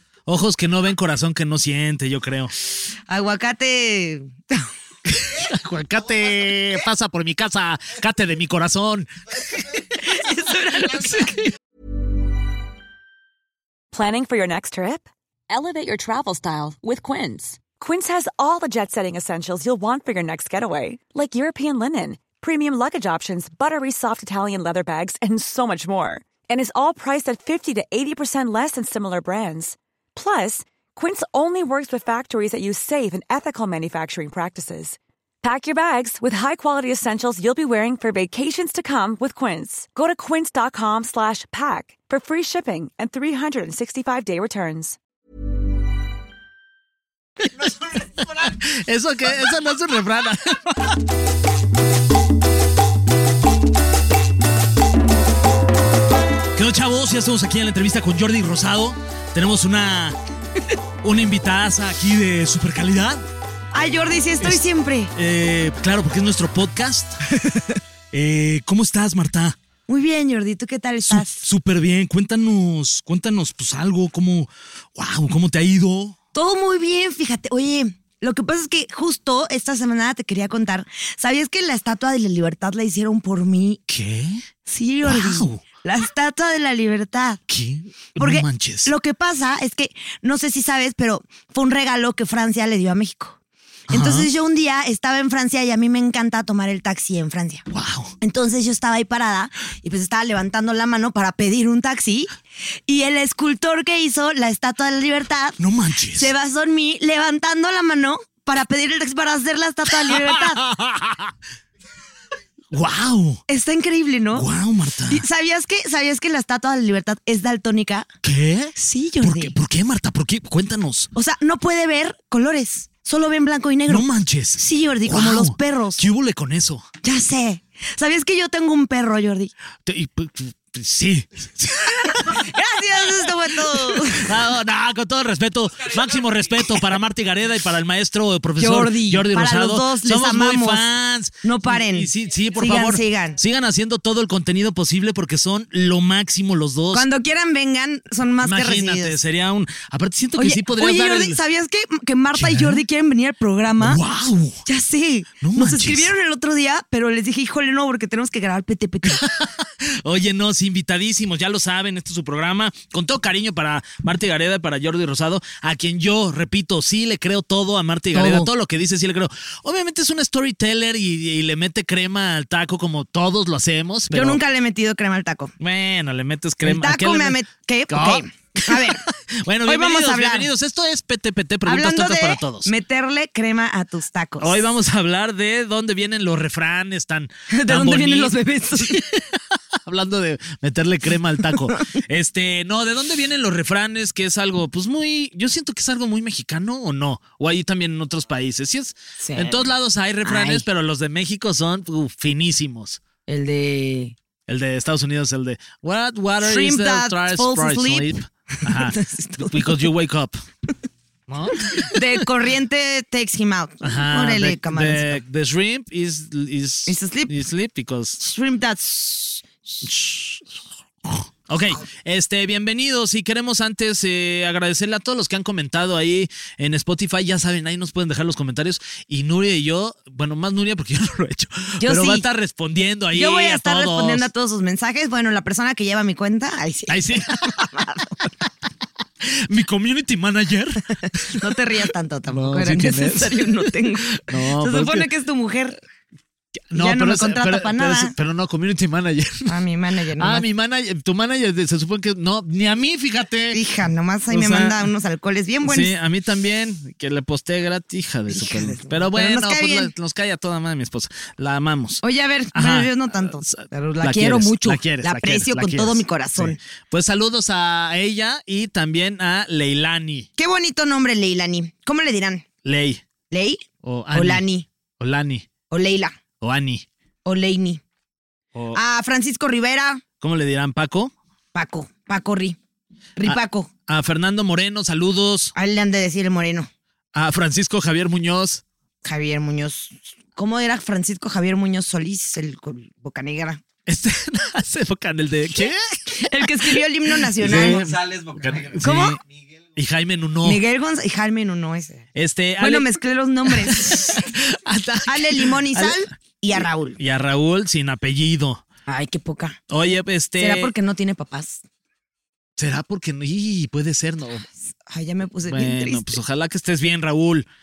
Ojos que no ven, corazón que no siente, yo creo. Aguacate. Cate, pasa por mi casa, Cate de mi corazón. Eso era lo que- Planning for your next trip? Elevate your travel style with Quince. Quince has all the jet setting essentials you'll want for your next getaway, like European linen, premium luggage options, buttery soft Italian leather bags, and so much more. And is all priced at 50 to 80% less than similar brands. Plus, Quince only works with factories that use safe and ethical manufacturing practices. Pack your bags with high-quality essentials you'll be wearing for vacations to come with Quince. Go to quince.com slash pack for free shipping and 365-day returns. Eso que, eso no es un refrán. ¿Qué onda, chavos? Ya estamos aquí en la entrevista con Jordi Rosado. Tenemos una, una invitada aquí de super calidad. Ay, Jordi, sí estoy siempre. Eh, claro, porque es nuestro podcast. Eh, ¿Cómo estás, Marta? Muy bien, Jordi, ¿tú qué tal Su- estás? Súper bien. Cuéntanos, cuéntanos pues algo, cómo, wow, cómo te ha ido. Todo muy bien, fíjate. Oye, lo que pasa es que justo esta semana te quería contar. ¿Sabías que la estatua de la libertad la hicieron por mí? ¿Qué? Sí, Jordi. Guau. La estatua de la libertad. ¿Qué? Porque no manches. lo que pasa es que, no sé si sabes, pero fue un regalo que Francia le dio a México. Entonces yo un día estaba en Francia y a mí me encanta tomar el taxi en Francia. Wow. Entonces yo estaba ahí parada y pues estaba levantando la mano para pedir un taxi y el escultor que hizo la Estatua de la Libertad No manches. se basó en mí levantando la mano para pedir el taxi para hacer la Estatua de la Libertad. Wow. Está increíble, ¿no? Wow, Marta. ¿Y ¿Sabías que, ¿Sabías que la Estatua de la Libertad es daltónica? ¿Qué? Sí, ¿Por Jordi. qué, ¿Por qué, Marta? ¿Por qué? Cuéntanos. O sea, no puede ver colores, solo ve en blanco y negro. No manches. Sí, Jordi, como Guau. los perros. ¿Qué húbole con eso? Ya sé. ¿Sabías que yo tengo un perro, Jordi? Te- y- p- p- Sí. Gracias, esto fue todo. No, no, con todo respeto, máximo respeto para Marta Gareda y para el maestro profesor Jordi, Jordi, para Rosado. los dos, les Somos muy amamos. fans. No paren. Y- y sí, sí, por Sigan, favor. sigan. haciendo todo el contenido posible porque son lo máximo los dos. Cuando quieran, vengan, son más que Imagínate, recibidos. sería un. Aparte, siento que Oye, sí podrías oye, dar. Jordi, el- ¿sabías que, que Marta y ¿Qué? Jordi quieren venir al programa? ¡Guau! Ya sé. No Nos manches. escribieron el otro día, pero les dije, híjole, no, porque tenemos que grabar PTPT. Oye, no, sí, invitadísimos, ya lo saben, este es su programa. Con todo cariño para Marta Gareda, para Jordi Rosado, a quien yo, repito, sí le creo todo a Marta Gareda, Todo. todo lo que dice sí le creo. Obviamente es una storyteller y, y le mete crema al taco como todos lo hacemos. Pero, Yo nunca le he metido crema al taco. Bueno, le metes El crema. ¿A qué taco le me ha met- metido. ¿Qué? ¿Cómo? Ok. A ver. Bueno, Hoy vamos bienvenidos, a hablar. bienvenidos. Esto es PTPT, Preguntas Hablando Tontas de para Todos. meterle crema a tus tacos. Hoy vamos a hablar de dónde vienen los refranes tan. ¿De tan dónde vienen bonitos. los bebés? Hablando de meterle crema al taco. Este, no, ¿de dónde vienen los refranes? Que es algo, pues muy. Yo siento que es algo muy mexicano o no. O ahí también en otros países. Sí es, Sí. En todos lados hay refranes, Ay. pero los de México son uh, finísimos. El de. El de Estados Unidos, el de What water Shrimp is the that driest falls price asleep. sleep? Ajá. Because you wake up. ¿No? De corriente takes him out. Ajá. Órale, the, camaroncito. the- the shrimp is, is, Is asleep. is sleep because Shrimp that's. Ok, este, bienvenidos y queremos antes eh, agradecerle a todos los que han comentado ahí en Spotify, ya saben, ahí nos pueden dejar los comentarios y Nuria y yo, bueno, más Nuria porque yo no lo he hecho, Yo pero sí. va a estar respondiendo ahí Yo voy a estar todos. respondiendo a todos sus mensajes. Bueno, la persona que lleva mi cuenta, ahí sí. Ahí sí. Mi community manager. No te rías tanto tampoco. No, Era sí tienes. necesario, no tengo. No, Se pero supone es que... que- es tu mujer. No, Ya no me es- contrata pero- para pero es- nada. pero no, community manager. A mi manager. Nomás. Ah, mi manager, tu manager se supone que no, ni a mí, fíjate. Hija, nomás ahí O me sea- manda unos alcoholes bien buenos. Sí, a mí también, que le posté gratis, hija de su Hija de peluche. su- Pero Pero bueno, nos cae pues la- bien. nos cae a toda madre mi esposa. La amamos. Oye, a ver, Ajá. Ah, bueno, yo no tanto, pero la, quiero quieres, mucho. La, quieres, aprecio quieres, la con todo quieres. mi corazón. Sí. Pues saludos a ella y también a Leilani. Qué bonito nombre, Leilani. ¿Cómo le dirán? Ley. ¿Ley? O Ani. ¿O Lani? O Lani. ¿O Leila? O Ani. ¿O Leini? O- A Francisco Rivera, ¿Cómo le dirán, Paco? Paco. Paco Ri. Ripaco. A Fernando Moreno, saludos. A él le han de decir el moreno. A Francisco Javier Muñoz. Javier Muñoz. ¿Cómo era Francisco Javier Muñoz Solís, el col- Bocanegra? Este, hace Bocan, el de. ¿Qué? El que escribió el himno Sí. nacional. González Bocanegra. Sí. ¿Cómo? Y Jaime Nuno. Miguel González y Jaime Nuno ese. Este. Bueno, Ale- mezclé los nombres. Ale Limón y Ale- Sal y a Raúl. Y a Raúl sin apellido. Ay, qué poca. Oye, este. ¿Será porque no tiene papás? ¿Será porque.? Y puede ser, ¿no? Ay, ya me puse bien Bueno, triste. pues ojalá que estés bien, Raúl.